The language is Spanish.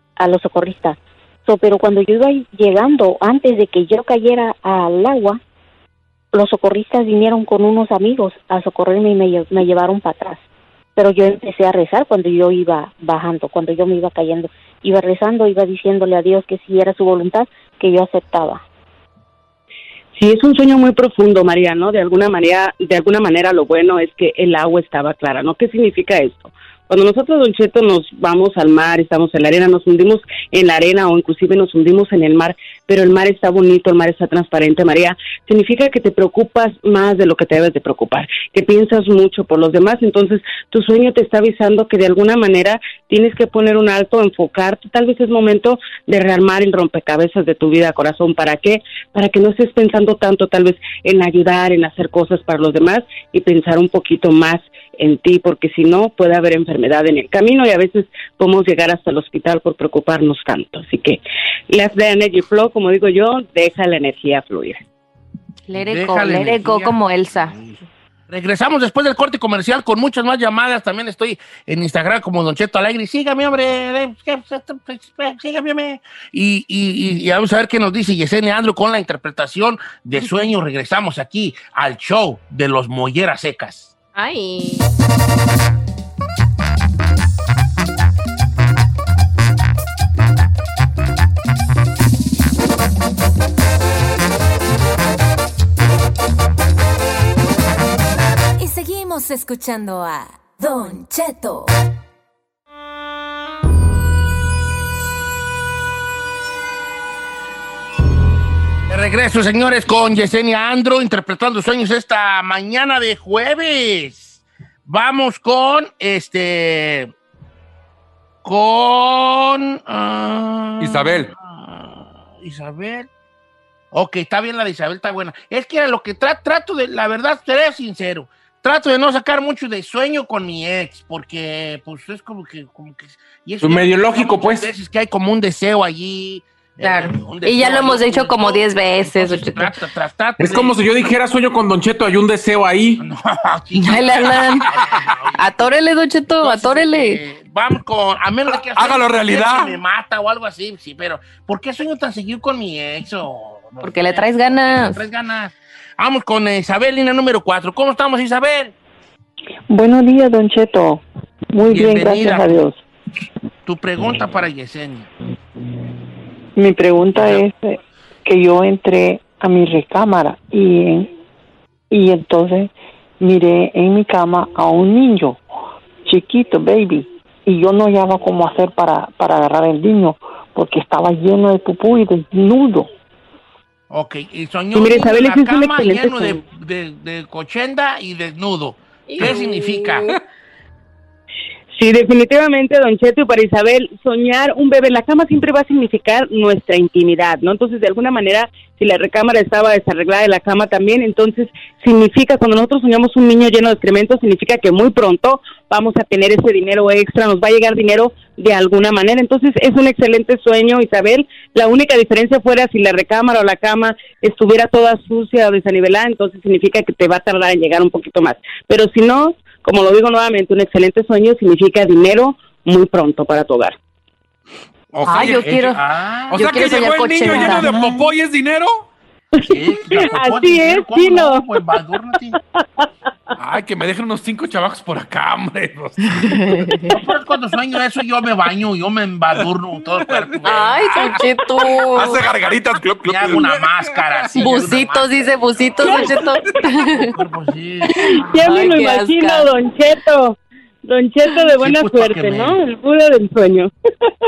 a los socorristas. So, pero cuando yo iba llegando, antes de que yo cayera al agua, los socorristas vinieron con unos amigos a socorrerme y me, lle- me llevaron para atrás. Pero yo empecé a rezar cuando yo iba bajando, cuando yo me iba cayendo. Iba rezando, iba diciéndole a Dios que si era su voluntad, que yo aceptaba. Sí, es un sueño muy profundo, María, ¿no? De alguna manera, de alguna manera lo bueno es que el agua estaba clara, ¿no? ¿Qué significa esto? Cuando nosotros, Don Cheto, nos vamos al mar, estamos en la arena, nos hundimos en la arena o inclusive nos hundimos en el mar, pero el mar está bonito, el mar está transparente, María, significa que te preocupas más de lo que te debes de preocupar, que piensas mucho por los demás, entonces tu sueño te está avisando que de alguna manera tienes que poner un alto, enfocarte, tal vez es momento de rearmar el rompecabezas de tu vida, corazón, ¿para qué? Para que no estés pensando tanto tal vez en ayudar, en hacer cosas para los demás y pensar un poquito más en ti, porque si no puede haber enfermedad en el camino y a veces podemos llegar hasta el hospital por preocuparnos tanto. Así que, let the energy flow, como digo yo, deja la energía fluir. Lereco, Déjale Lereco energía. como Elsa. Regresamos después del corte comercial con muchas más llamadas. También estoy en Instagram como Don Cheto Alegre. Sígame, hombre. pues, Sígame, hombre. Y, y- y- y vamos a ver qué nos dice Yesenia Andrew con la interpretación de sueños. Regresamos aquí al show de los Molleras Secas. Ay. Y seguimos escuchando a Don Cheto. De regreso, señores, con Yesenia Andro interpretando sueños esta mañana de jueves. Vamos con este. Con. ah, Isabel. Isabel. Ok, está bien la de Isabel, está buena. Es que lo que tra- trato de, la verdad, seré sincero, trato de no sacar mucho de sueño con mi ex, porque pues es como que... Como que y eso Pues ya medio lo lógico, hablamos muchas pues. veces, que hay como un deseo allí. Claro. eh, un Y ya deseo lo hemos allí, dicho un como deseo. 10 veces. Entonces, trata, trata, trata Es de- como si yo dijera sueño con Don Cheto, hay un deseo ahí. Ay, le hablan. Atórele, Don Cheto, atórele. este, Vamos con. A menos de que. Hágalo realidad. Me mata o algo así, sí, pero ¿por qué sueño tan seguido con mi ex? o- no Porque sé? le traes ganas. Le traes ganas. Vamos con eh, Isabel, línea número 4. ¿Cómo estamos, Isabel? Buenos días, Don Cheto. Muy bien, Bienvenida. gracias a Dios. Tu pregunta para Yesenia. Mi pregunta es eh, que yo entré a mi recámara y, y entonces miré en mi cama a un niño, chiquito, baby, y yo no hallaba cómo hacer para, para agarrar el niño porque estaba lleno de pupú y desnudo. Ok, y soñó Sí, mire, niño Isabel, ese en la es un cama excelente lleno de, de, de cochenda y desnudo. ¿Qué significa? Sí, definitivamente, Don Cheto y para Isabel, soñar un bebé en la cama siempre va a significar nuestra intimidad, ¿no? Entonces, de alguna manera, si la recámara estaba desarreglada y la cama también, entonces significa, cuando nosotros soñamos un niño lleno de excrementos, significa que muy pronto vamos a tener ese dinero extra, nos va a llegar dinero de alguna manera. Entonces, es un excelente sueño, Isabel. La única diferencia fuera si la recámara o la cama estuviera toda sucia o desanivelada, entonces significa que te va a tardar en llegar un poquito más. Pero si no, como lo digo nuevamente, un excelente sueño significa dinero muy pronto para tu hogar. O Ah, yo quiero- o yo sea quiero que llegó el soñar niño lleno cochinadas. de popó y es dinero. Así es, Chino. Pues, Ay, que me dejen unos cinco chavacos por acá, hombre. Los- Por cuando sueño eso, yo me baño, yo me embadurno todo el cuerpo. Ay, Don Cheto. Hace gargaritas. Club, Me hago una pues, máscara así. Busitos, dice busitos, Don Cheto. Ya me Ay, lo qué imagino, asco. Don Cheto. Don Cheto de buena pues, pa' que suerte, me- ¿no? El puro del sueño.